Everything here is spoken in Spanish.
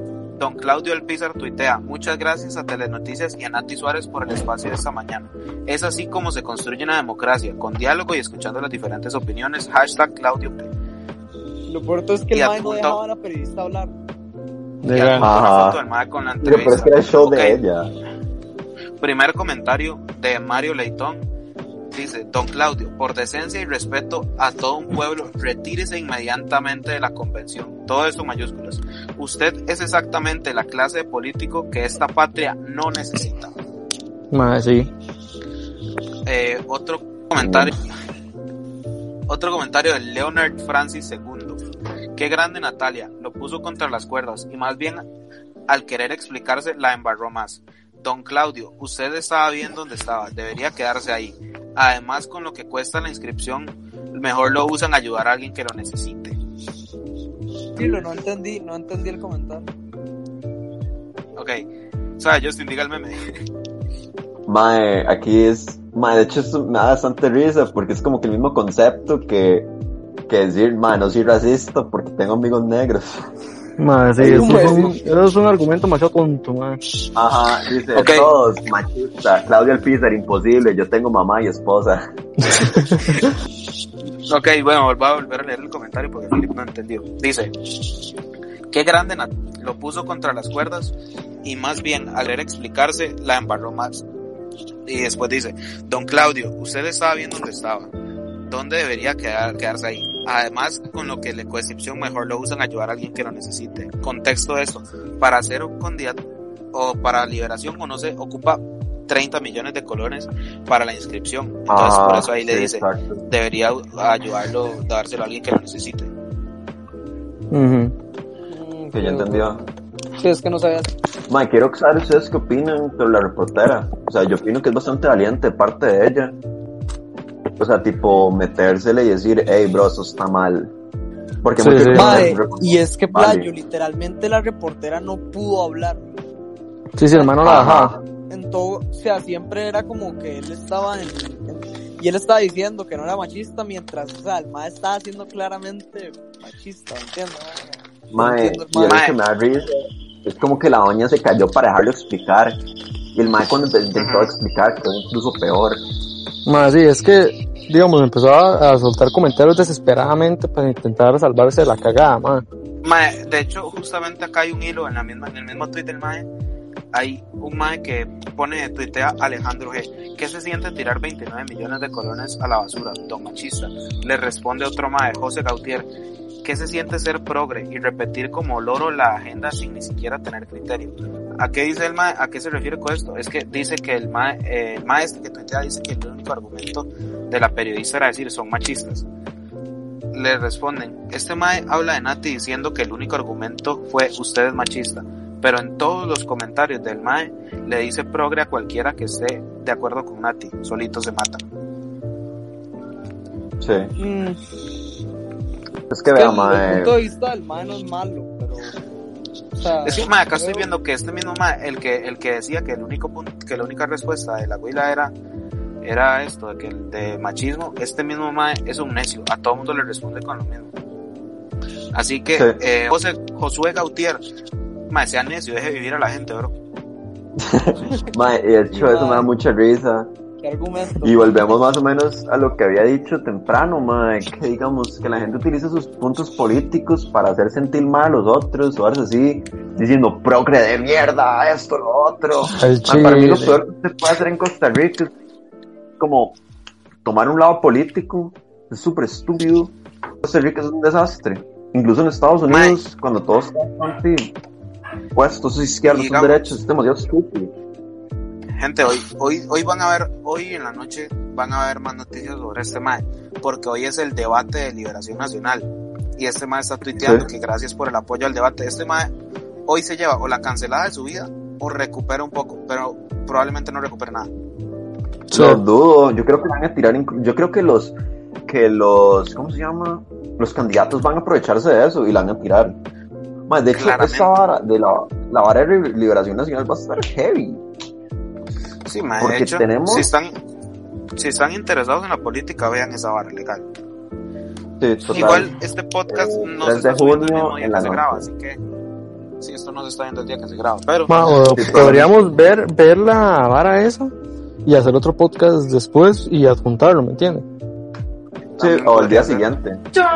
Don Claudio Elpizar tuitea, muchas gracias a Telenoticias y a Nati Suárez por el espacio de esta mañana. Es así como se construye una democracia, con diálogo y escuchando las diferentes opiniones. Hashtag Claudio P. Lo puerto es que Y el mae no dejaba a la periodista hablar. Y una Ajá. foto del mae con la Pero, pero es entrevista. que era el show Ok. de ella. Primer comentario de Mario Leitón. Dice, Don Claudio, por decencia y respeto a todo un pueblo, retírese inmediatamente de la convención. Todo eso mayúsculas. Usted es exactamente la clase de político que esta patria no necesita. Man, sí. Eh, otro comentario. Otro comentario de Leonard Francis II. Qué grande Natalia, lo puso contra las cuerdas y más bien al querer explicarse la embarró más. Don Claudio, usted estaba bien donde estaba, debería quedarse ahí. Además, con lo que cuesta la inscripción, mejor lo usan a ayudar a alguien que lo necesite. Dilo, no entendí, no entendí el comentario. Ok, o sea, Justin, diga el meme. Mae, aquí es. Mae, de hecho, esto me da bastante risa porque es como que el mismo concepto que, que decir, mae, no soy racista porque tengo amigos negros. Madre, sí, eso es, un, eso es un argumento demasiado tonto, madre. Ajá, dice, Ok. todos machista. Claudia Alpizar, imposible. Yo tengo mamá y esposa. Ok, bueno, voy a volver a leer el comentario porque Philip no entendió. Dice, qué grande Nat, lo puso contra las cuerdas y más bien al leer explicarse la embarró más. Y después dice, don Claudio, usted estaba bien donde estaba. ¿Dónde debería quedar, quedarse ahí? Además, con lo que le coexcepción mejor lo usan a ayudar a alguien que lo necesite. Contexto de esto, para hacer un candidato o para liberación o no sé, ocupa 30 millones de colones para la inscripción. Entonces, por eso ahí le Ah, sí, dice, exacto. debería ayudarlo, dárselo a alguien que lo necesite. Ujú. Mm, Que ya creo- entendió. Sí, es que no sabía. Mae, quiero saber ustedes qué opinan sobre la reportera. O sea, yo opino que es bastante valiente parte de ella. O sea, tipo, metérsele y decir, hey, bro, eso está mal. Porque Sí, muchos sí. dicen, Mae, "Re- y es que Vale. Playo, literalmente la reportera no pudo hablar. Sí, sí, hermano la Ajá. En todo, o sea, siempre era como que él estaba en, en- y él estaba diciendo que no era machista mientras, o sea, el mae estaba siendo claramente machista, ¿me entiendes? Mae, entiendo, y mae. que me da risa. Es como que la doña se cayó para dejarlo explicar. Y el mae cuando intentó explicar quedó incluso peor. Más sí, es que, digamos, empezó a, soltar comentarios desesperadamente para intentar salvarse de la cagada, madre. Mae, de hecho, justamente acá hay un hilo en la misma, en el mismo tweet del Mae. Hay un Mae que pone, tuitea Alejandro G. ¿Qué se siente tirar 29 millones de colones a la basura, don machista? Le responde otro Mae, José Gautier. ¿Qué se siente ser progre y repetir como loro la agenda sin ni siquiera tener criterio? ¿A qué dice el MAE? ¿A qué se refiere con esto? Es que dice que el MAE, eh, el MAE este que tuitea dice que el único argumento de la periodista era decir son machistas. Le responden, este MAE habla de Nati diciendo que el único argumento fue usted es machista, pero en todos los comentarios del MAE le dice progre a cualquiera que esté de acuerdo con Nati, solito se matan. Sí. Mm, Es que que vea, el, mae. el punto de vista del mae no es malo, pero, o sea, Es que, mae, acá estoy viendo que este mismo mae, el que, el que decía que el único punto, que la única respuesta de la huila era, era esto, de que el de machismo, este mismo mae es un necio, a todo mundo le responde con lo mismo. Así que, Sí. eh, José, Josué Gautier, mae, sea necio, deje vivir a la gente, bro. Mae, y de hecho, eso me da mucha risa. ¿Qué argumento? Y volvemos más o menos a lo que había dicho temprano, mae, que digamos que la gente utiliza sus puntos políticos para hacer sentir mal a los otros o algo así, diciendo progre de mierda, esto, lo otro. Para mí lo peor que se puede hacer en Costa Rica es como tomar un lado político, es súper estúpido. Costa Rica es un desastre. Incluso en Estados Unidos, cuando todos están puestos izquierdos, son derechos, es demasiado estúpido. Gente, hoy, hoy, hoy van a ver, hoy en la noche van a ver más noticias sobre este mae, porque hoy es el debate de liberación nacional. Y este mae está tuiteando Sí. que gracias por el apoyo al debate. Este mae hoy se lleva o la cancelada de su vida o recupera un poco, pero probablemente no recupere nada. Lo dudo, yo creo que van a tirar, yo creo que los, que los, ¿cómo se llama? Los candidatos van a aprovecharse de eso y la van a tirar. Más, de hecho, Claramente. esta vara de la, la vara de liberación nacional va a estar heavy. Sí, Porque de hecho, tenemos- si están, si están interesados en la política, vean esa vara legal. Sí, total. Igual este podcast Eh, no 3 se está de subiendo el junio mismo día que se noche. graba, así que sí, esto no se está viendo el día que se graba, pero Ma, o Sí, podríamos ver, ver la vara esa y hacer otro podcast después y adjuntarlo, ¿me entiendes? Sí, o el día ser. siguiente.